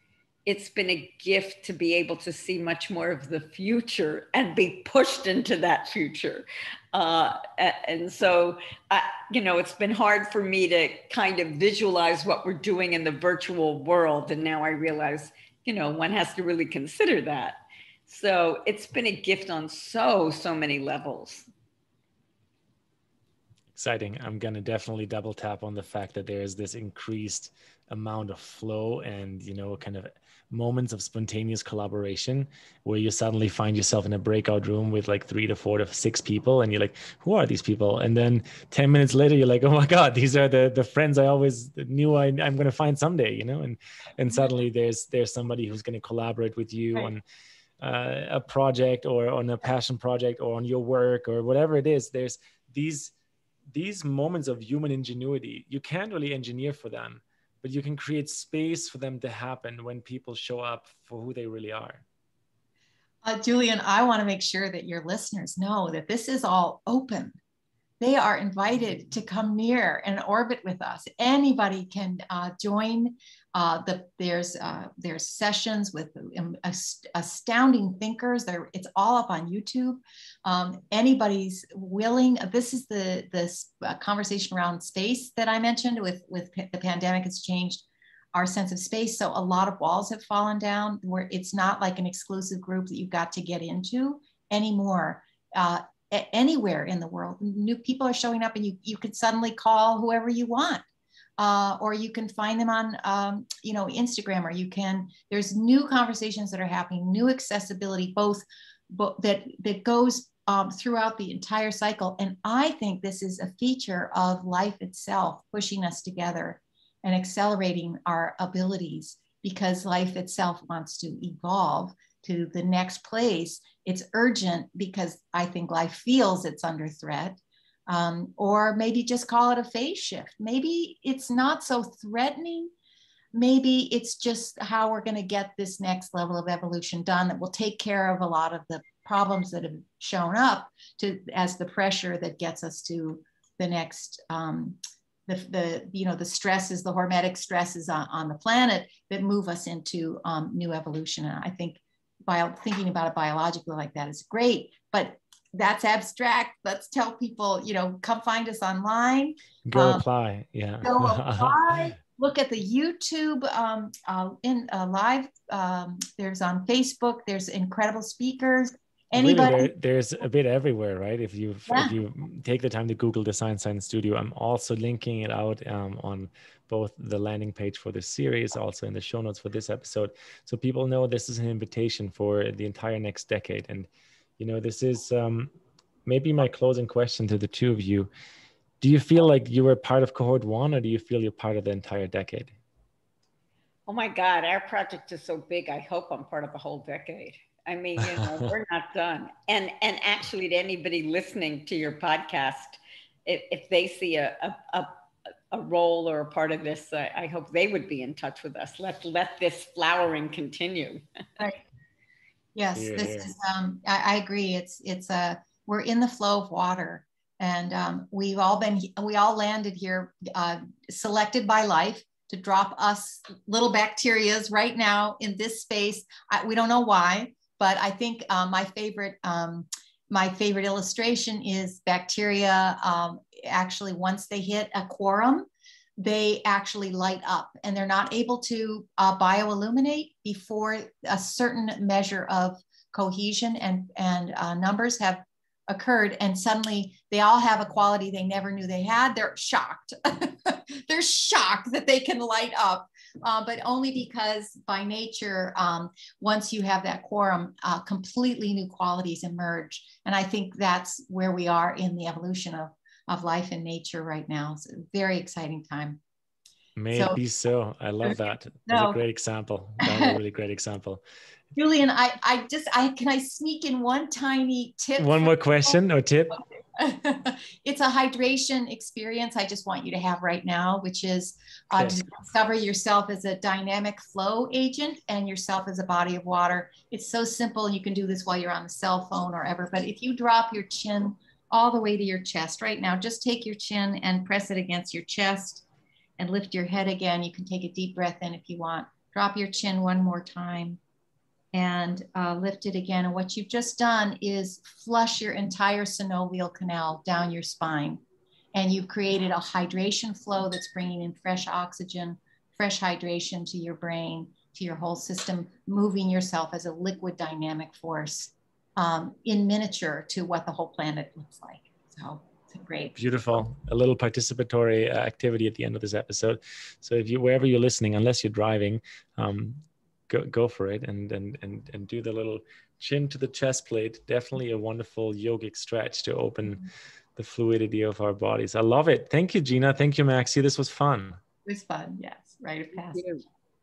it's been a gift to be able to see much more of the future and be pushed into that future. Uh, and so, uh, you know, it's been hard for me to kind of visualize what we're doing in the virtual world. And now I realize, you know, one has to really consider that. So it's been a gift on so, so many levels. Exciting. I'm going to definitely double tap on the fact that there is this increased amount of flow and, you know, kind of moments of spontaneous collaboration where you suddenly find yourself in a breakout room with like three to four to six people and you're like who are these people? And then 10 minutes later you're like oh my god these are the the friends i always knew I, i'm going to find someday you know? And and suddenly there's there's somebody who's going to collaborate with you right. on uh, a project or on a passion project or on your work or whatever it is. There's these these moments of human ingenuity you can't really engineer for them but you can create space for them to happen when people show up for who they really are. Uh, Julian, I want to make sure that your listeners know that this is all open. they are invited to come near and orbit with us. Anybody can uh, join. Uh, the, there's uh, there's sessions with um, astounding thinkers. There, it's all up on YouTube. Um, anybody's willing. This is the this uh, conversation around space that I mentioned. With with the pandemic, has changed our sense of space. So a lot of walls have fallen down. Where it's not like an exclusive group that you've got to get into anymore. Uh, anywhere in the world. New people are showing up and you, you can suddenly call whoever you want. Uh, or you can find them on, um, you know, Instagram, or you can, there's new conversations that are happening, new accessibility, both, both that, that goes um, throughout the entire cycle. And I think this is a feature of life itself, pushing us together and accelerating our abilities because life itself wants to evolve to the next place, it's urgent because I think life feels it's under threat. Um, or maybe just call it a phase shift. Maybe it's not so threatening. Maybe it's just how we're going to get this next level of evolution done that will take care of a lot of the problems that have shown up to as the pressure that gets us to the next um, the, the you know the stresses the hormetic stresses on, on the planet that move us into um, new evolution and i think bio, thinking about it biologically like that is great, but that's abstract. Let's tell people, you know, come find us online. Go um, apply. Yeah. Go apply. Look at the YouTube um, uh, in uh, live. Um, there's on Facebook. There's incredible speakers. Anybody? Really, there, there's a bit everywhere, right? If you yeah. if you take the time to Google Design Science Studio, I'm also linking it out um, on both the landing page for this series, also in the show notes for this episode, so people know this is an invitation for the entire next decade. And you know, this is um, maybe my closing question to the two of you. Do you feel like you were part of cohort one, or do you feel you're part of the entire decade? Oh my God, our project is so big. I hope I'm part of the whole decade. I mean, you know, we're not done. And and actually, to anybody listening to your podcast, if, if they see a, a, a, a role or a part of this, I, I, hope they would be in touch with us. Let let this flowering continue. right. Yes, yeah, this is. Um, I, I, agree. It's it's a we're in the flow of water, and um, we've all been we all landed here, uh, selected by life to drop us little bacterias right now in this space. I, we don't know why but I think uh, my favorite um, my favorite illustration is bacteria. Um, actually, once they hit a quorum, they actually light up, and they're not able to uh, bioilluminate before a certain measure of cohesion and and uh, numbers have occurred. And suddenly they all have a quality they never knew they had. They're shocked. They're shocked that they can light up. Uh, but only because by nature, um, once you have that quorum, uh, completely new qualities emerge. And I think that's where we are in the evolution of, of life and nature right now. It's a very exciting time. May so, it be so. I love that. That's no. a great example. That's a really great example. Julian, I, I just, I can I sneak in one tiny tip? One more question or tip? it's a hydration experience I just want you to have right now, which is uh, to discover yourself as a dynamic flow agent and yourself as a body of water. It's so simple. You can do this while you're on the cell phone or ever. But if you drop your chin all the way to your chest right now, just take your chin and press it against your chest and lift your head again. You can take a deep breath in if you want. Drop your chin one more time and uh, lift it again. And what you've just done is flush your entire synovial canal down your spine. And you've created a hydration flow that's bringing in fresh oxygen, fresh hydration to your brain, to your whole system, moving yourself as a liquid dynamic force um, in miniature to what the whole planet looks like. So it's a great beautiful a little participatory uh, activity at the end of this episode so if you wherever you're listening unless you're driving um, go, go for it and, and, and, and do the little chin to the chest plate. Definitely a wonderful yogic stretch to open mm-hmm. the fluidity of our bodies. I love it. Thank you, Gina. Thank you, Maxi. This was fun. It was fun. Yes. Right. Past.